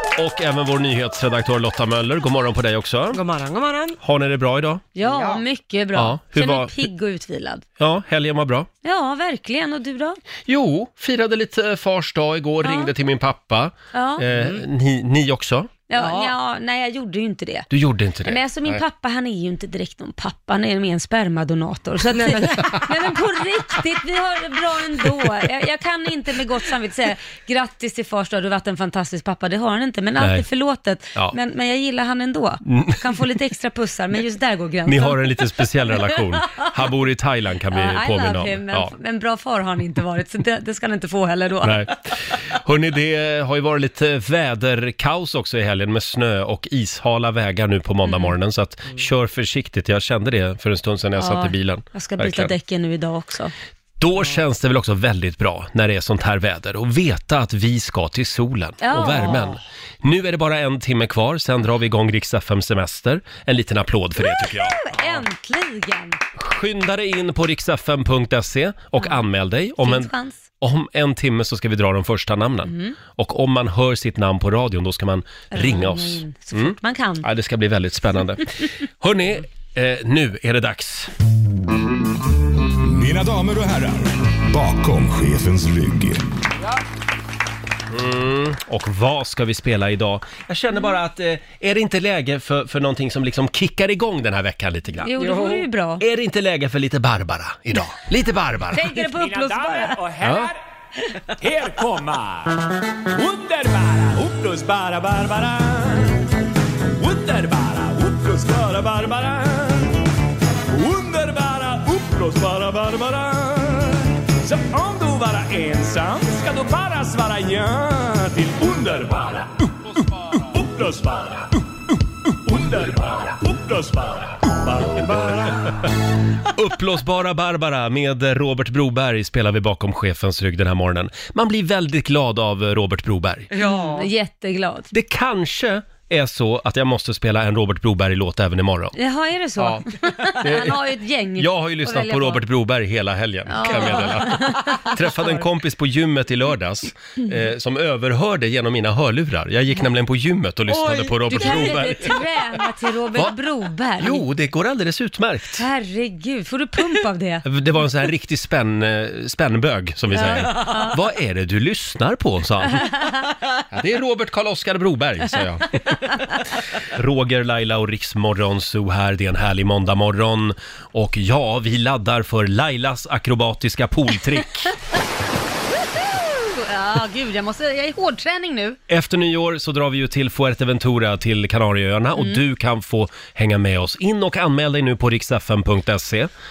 Och även vår nyhetsredaktör Lotta Möller. God morgon på dig också. God morgon, god morgon. Har ni det bra idag? Ja, Ja. mycket bra. Ja, hur Känner var- mig pigg och utvilad. Ja, helgen var bra. Ja, verkligen. Och du då? Jo, firade lite eh, fars dag igår, Ja. ringde till min pappa. Ja. Mm. Ja, Eh, ni, ni också? ja. nej jag gjorde ju inte det. Du gjorde inte det? Men alltså min Nej. pappa, han är ju inte direkt någon pappa, han är mer en spermadonator. Så att, nej, men på riktigt, vi har det bra ändå. Jag, jag kan inte med gott samvete säga grattis till fars dag, du har varit en fantastisk pappa. Det har han inte, men allt Nej. är förlåtet. Ja. Mm. Men, men jag gillar han ändå. Kan få lite extra pussar, men just där går gränsen. Ni har en lite speciell relation. Han bor i Thailand kan vi Ja, I påminna love om. him, men, Ja. men bra far har han inte varit, så det, det ska han inte få heller då. Nej. Hörrni, det har ju varit lite väderkaos också i helgen med snö och ishala vägar nu på Mm. måndag morgonen. Så att kör försiktigt. Jag kände det för en stund sedan när jag Ja, satt i bilen. Jag ska byta Verkligen. däcken nu idag också. Då känns det väl också väldigt bra när det är sånt här väder och veta att vi ska till solen Ja. och värmen. Nu är det bara en timme kvar, sen drar vi igång riks semester En liten applåd för det tycker jag. Äntligen! Skynda dig in på riksfm.se och anmäl dig. Om Finns en, Mm. chans. Mm. om en timme så ska vi dra de första namnen. Och om man hör sitt namn på radion, då ska man ringa oss. Mm. in Så fort man kan. Ja, det ska bli väldigt spännande. Hörni, eh, nu är det dags. Mina damer och herrar, bakom chefens rygg. Och vad ska vi spela idag? Jag känner bara att, eh, är det inte läge för, för någonting som liksom kickar igång den här veckan lite grann? Jo, det vore ju bra. Är det inte läge för lite Barbara idag? Lite Barbara! Tänker det på Mina damer upplösbara. och herrar, här kommer underbara, upplösbara Barbara. Underbara, upplösbara Barbara. Underbara, upplösbara Barbara. Så om du bara ensam ska du bara svara ja till underbara, upp- upp- upplösbara, upp- upp- underbara, upplösbara Barbara. Uppblåsbara Barbara med Robert Broberg spelar vi bakom chefens rygg den här morgonen. Man blir väldigt glad av eh, Robert Broberg. Mm, Jätteglad. Det kanske är så att jag måste spela en Robert Broberg-låt även imorgon. Jaha, är det så? Ja. Han har ju ett gäng Jag har ju att lyssnat välja på Robert Broberg hela helgen, kan jag meddela. Träffade en kompis på gymmet i lördags eh, som överhörde genom mina hörlurar. Jag gick nämligen på gymmet och lyssnade Oj, på Du Robert kan Broberg. inte träna till Va? Robert Broberg. Jo, det går alldeles utmärkt. Herregud, får du pump av det? Det var en sån här riktig spänn, eh, spännbög, som vi säger. Vad är det du lyssnar på, sa han. Ja, det är Robert Karl-Oskar Broberg, sa jag. Roger, Laila och Riksmorgon Zoo här. Det är en härlig måndagmorgon. Och ja, vi laddar för Lailas akrobatiska pooltrick. Ja, gud, jag, måste, jag är i hårdträning nu. Efter nyår så drar vi ju till Fuerteventura till Kanarieöarna och du kan få hänga med oss. In och anmäl dig nu på riksfn.se.